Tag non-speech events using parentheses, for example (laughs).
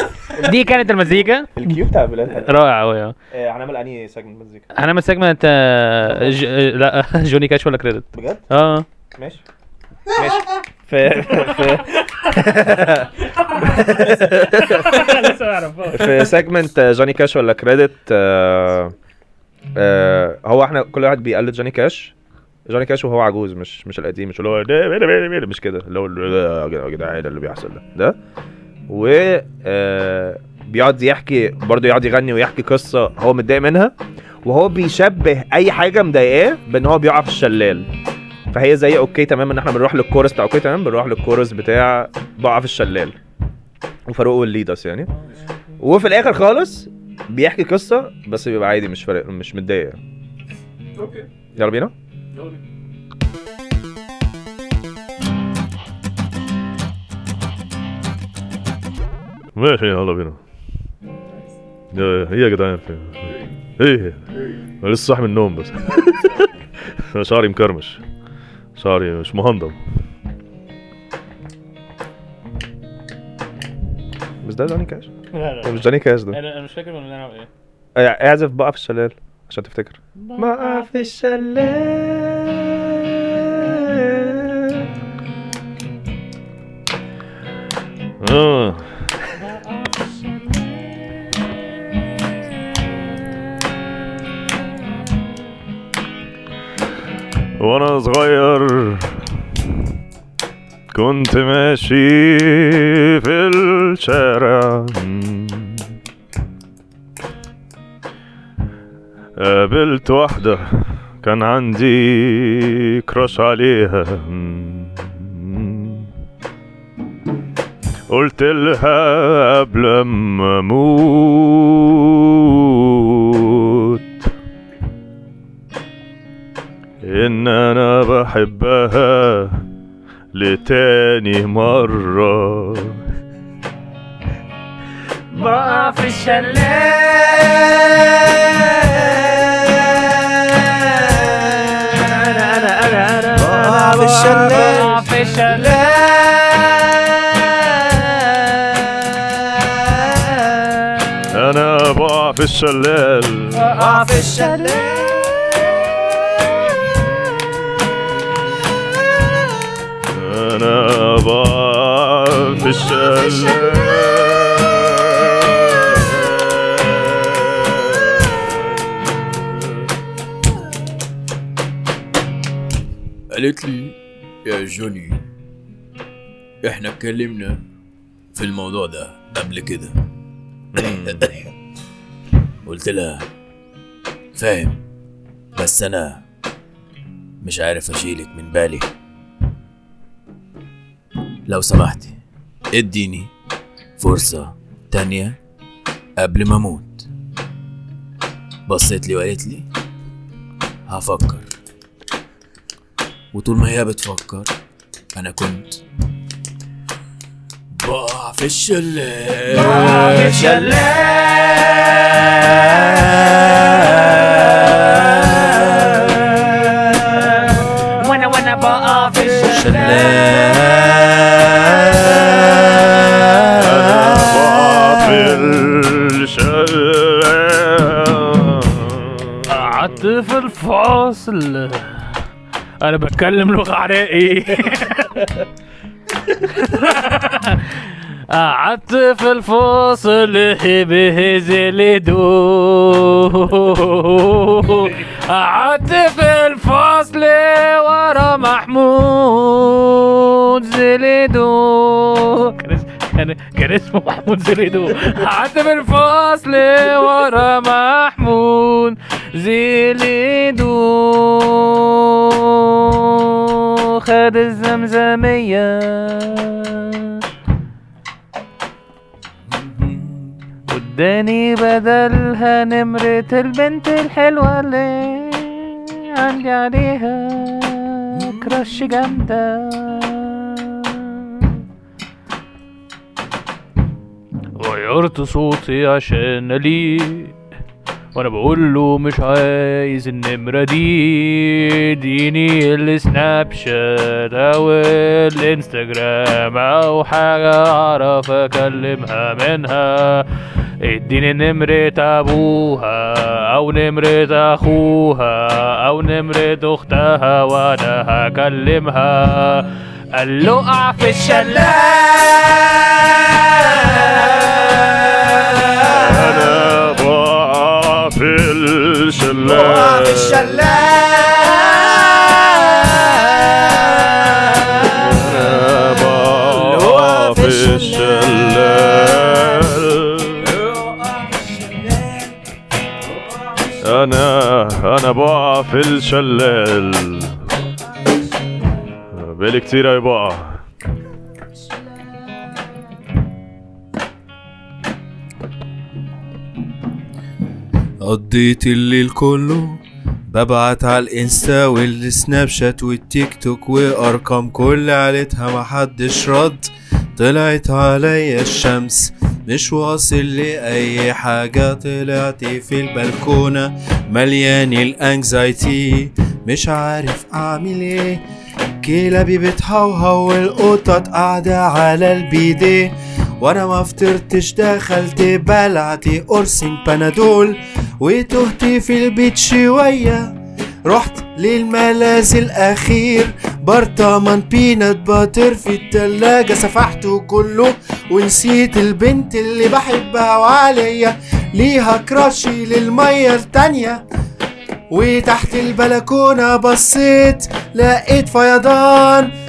دي كانت المزيكا الكيو بتاع بلال حلو. رائع قوي اه آه، هنعمل انهي سجن مزيكا هنعمل سيجمنت آه، لا (laughs) جوني كاش ولا كريدت بجد اه ماشي ماشي في في لسه ما اعرفهاش في سيجمنت جوني كاش ولا كريدت آه، آه، هو احنا كل واحد بيقلد جوني كاش جوني كاش وهو عجوز مش مش القديم مش اللي هو ده- ده- ده- ده- مش كده اللي هو ده- ده- يا جدعان ده اللي بيحصل ده ده و آه، بيقعد يحكي برضه يقعد يغني ويحكي قصه هو متضايق منها وهو بيشبه اي حاجه مضايقاه بان هو بيقع في الشلال فهي زي اوكي تمام ان احنا بنروح للكورس بتاع اوكي تمام بنروح للكورس بتاع ضعف الشلال وفاروق والليدس يعني وفي الاخر خالص بيحكي قصه بس بيبقى عادي مش فارق مش متضايق يعني. اوكي يلا بينا يلا بينا. ماشي يلا بينا يا- ايه يا جدعان فين؟ ايه انا لسه صاحي من النوم بس (laughs) أنا شعري مكرمش شعري مش مهندم بس ده داني كاش لا لا ده مش داني كاش ده انا أنا مش فاكر كنا بنلعب ايه اعزف بقى في الشلال عشان تفتكر بقى في الشلال اه وانا صغير كنت ماشي في الشارع قابلت واحدة كان عندي كراش عليها قلت لها قبل ما اموت ان انا بحبها لتاني مرة بقى في الشلال انا انا انا انا بقع في الشلال. بقع في الشلال انا بقع في الشلال بقع في الشلال انا بقع في الشلال قالت لي يا جوني احنا اتكلمنا في الموضوع ده قبل كده قلت لها فاهم بس انا مش عارف اشيلك من بالي لو سمحتي اديني فرصة تانية قبل ما اموت بصيت لي وقالت لي هفكر وطول ما هي بتفكر انا كنت بقع في الشلال بقع في وانا وانا oh. بقى في انا بقع الشلال في الشلال قعدت في الفاصل انا بتكلم لغه عراقي قعدت في الفاصل بهزل دو قعدت في الفاصل ورا محمود زليدو كان اس- كان كان اسمه محمود زليدو قعدت في الفاصل ورا محمود زليدو خد الزمزمية واداني بدلها نمرة البنت الحلوة اللي عندي عليها كراش جامدة غيرت صوتي عشان أليق وانا بقول له مش عايز النمرة دي اديني السناب شات او الانستجرام او حاجة اعرف اكلمها منها اديني نمرة ابوها او نمرة اخوها او نمرة اختها وانا هكلمها قال له اقع في الشلال انا بقع في الشلال بقع في الشلال انا بقع في الشلال انا انا بقع في الشلال بقالي كتير أوي بقع قضيت الليل كله ببعت على الانستا والسناب شات والتيك توك وارقام كل عيلتها محدش رد طلعت عليا الشمس مش واصل لأي حاجة طلعت في البلكونة مليان الانكزايتي مش عارف اعمل ايه كلابي بتهوهو والقطط قاعدة على البيديه وانا ما فطرتش دخلت بلعتي قرصين بنادول وتهت في البيت شوية رحت للملاذ الأخير برطمان بينات باتر في التلاجة سفحته كله ونسيت البنت اللي بحبها وعليا ليها كراشي للمية التانية وتحت البلكونة بصيت لقيت فيضان